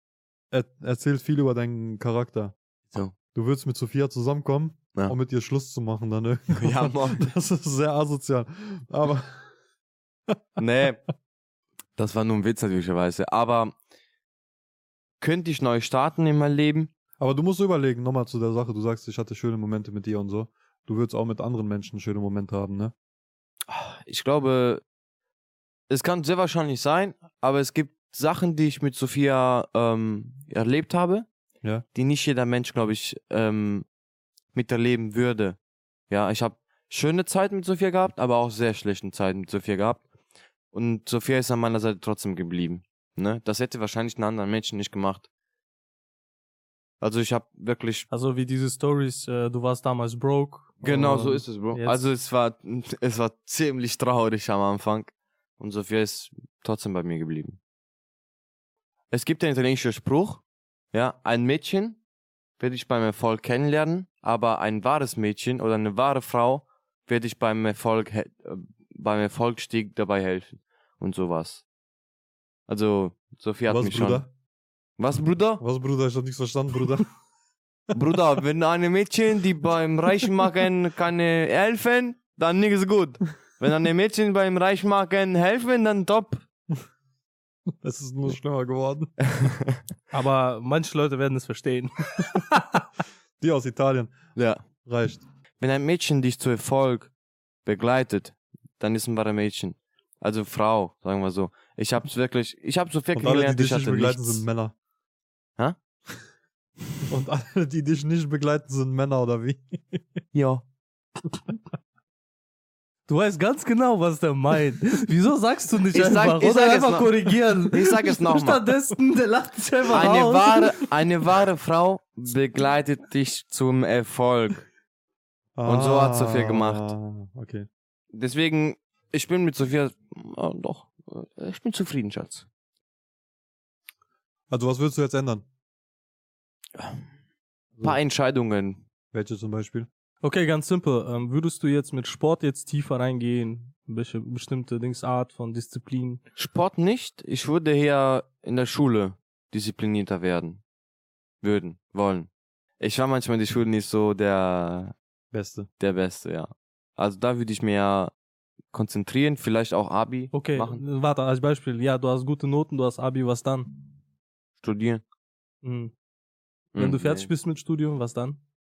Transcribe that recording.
er, erzählt viel über deinen Charakter. So. Du würdest mit Sophia zusammenkommen, Ja. um mit ihr Schluss zu machen dann. irgendwann. Ja, Mann. Das ist sehr asozial. Aber Nee. Das war nur ein Witz natürlicherweise. Aber könnte ich neu starten in meinem Leben? Aber du musst so überlegen, nochmal zu der Sache, du sagst, ich hatte schöne Momente mit dir und so. Du würdest auch mit anderen Menschen schöne Momente haben, ne? Ich glaube, es kann sehr wahrscheinlich sein, aber es gibt Sachen, die ich mit Sophia ähm, erlebt habe, Ja. die nicht jeder Mensch, glaube ich, ähm, miterleben würde. Ja, ich habe schöne Zeiten mit Sophia gehabt, aber auch sehr schlechten Zeiten mit Sophia gehabt. Und Sophia ist an meiner Seite trotzdem geblieben. Ne? Das hätte wahrscheinlich einen anderen Menschen nicht gemacht. Also ich habe wirklich Also wie diese Stories, äh, du warst damals broke. Genau, und so ist es, Bro. jetzt- Also es war, es war ziemlich traurig am Anfang. Und Sophia ist trotzdem bei mir geblieben. Es gibt den italienischen Spruch, ja, ein Mädchen werde ich beim Erfolg kennenlernen, aber ein wahres Mädchen oder eine wahre Frau werde ich beim Erfolg, he- äh, beim Erfolgsstieg dabei helfen. Und sowas. Also, Sophia hat Was, mich schon. Bruder? Was, Bruder? Was, Bruder? Ich hab nichts verstanden, Bruder. Bruder, wenn eine Mädchen, die beim Reichen machen keine helfen, dann nix gut. Wenn eine Mädchen beim Reich machen helfen, dann top. Es ist nur schlimmer geworden. Aber manche Leute werden es verstehen. Die aus Italien. Ja. Reicht. Wenn ein Mädchen dich zu Erfolg begleitet, dann ist ein wahrer Mädchen. Also Frau, sagen wir so. Ich hab's wirklich, ich hab's so viel Und alle, die gelernt, dich ich nicht hatte begleiten, nichts. sind Männer. Hä? Und alle, die dich nicht begleiten, sind Männer, oder wie? Ja. Du weißt ganz genau, was der meint. Wieso sagst du nicht Ich sag- einfach ich oder sag jetzt einfach noch- korrigieren? Ich sag es nochmal. Stattdessen, der lacht sich einfach Eine aus. wahre, eine wahre Frau begleitet dich zum Erfolg. Und so hat Sophia gemacht. Ah, Okay. Deswegen, ich bin mit Sophia, ah, doch, äh, ich bin zufrieden, Schatz. Also, was würdest du jetzt ändern? Ein paar Entscheidungen. Welche zum Beispiel? Okay, ganz simpel. Ähm, würdest du jetzt mit Sport jetzt tiefer reingehen? Welche bestimmte Dingsart von Disziplin? Sport nicht. Ich würde hier in der Schule disziplinierter werden. Würden, wollen. Ich war manchmal in der Schule nicht so der, Beste. der Beste, ja. Also da würde ich mir konzentrieren, vielleicht auch Abi Okay, machen, warte, als Beispiel. Ja, du hast gute Noten, du hast Abi, was dann? studieren. Hm. Wenn Hm, du fertig nee. bist mit Studium, was dann?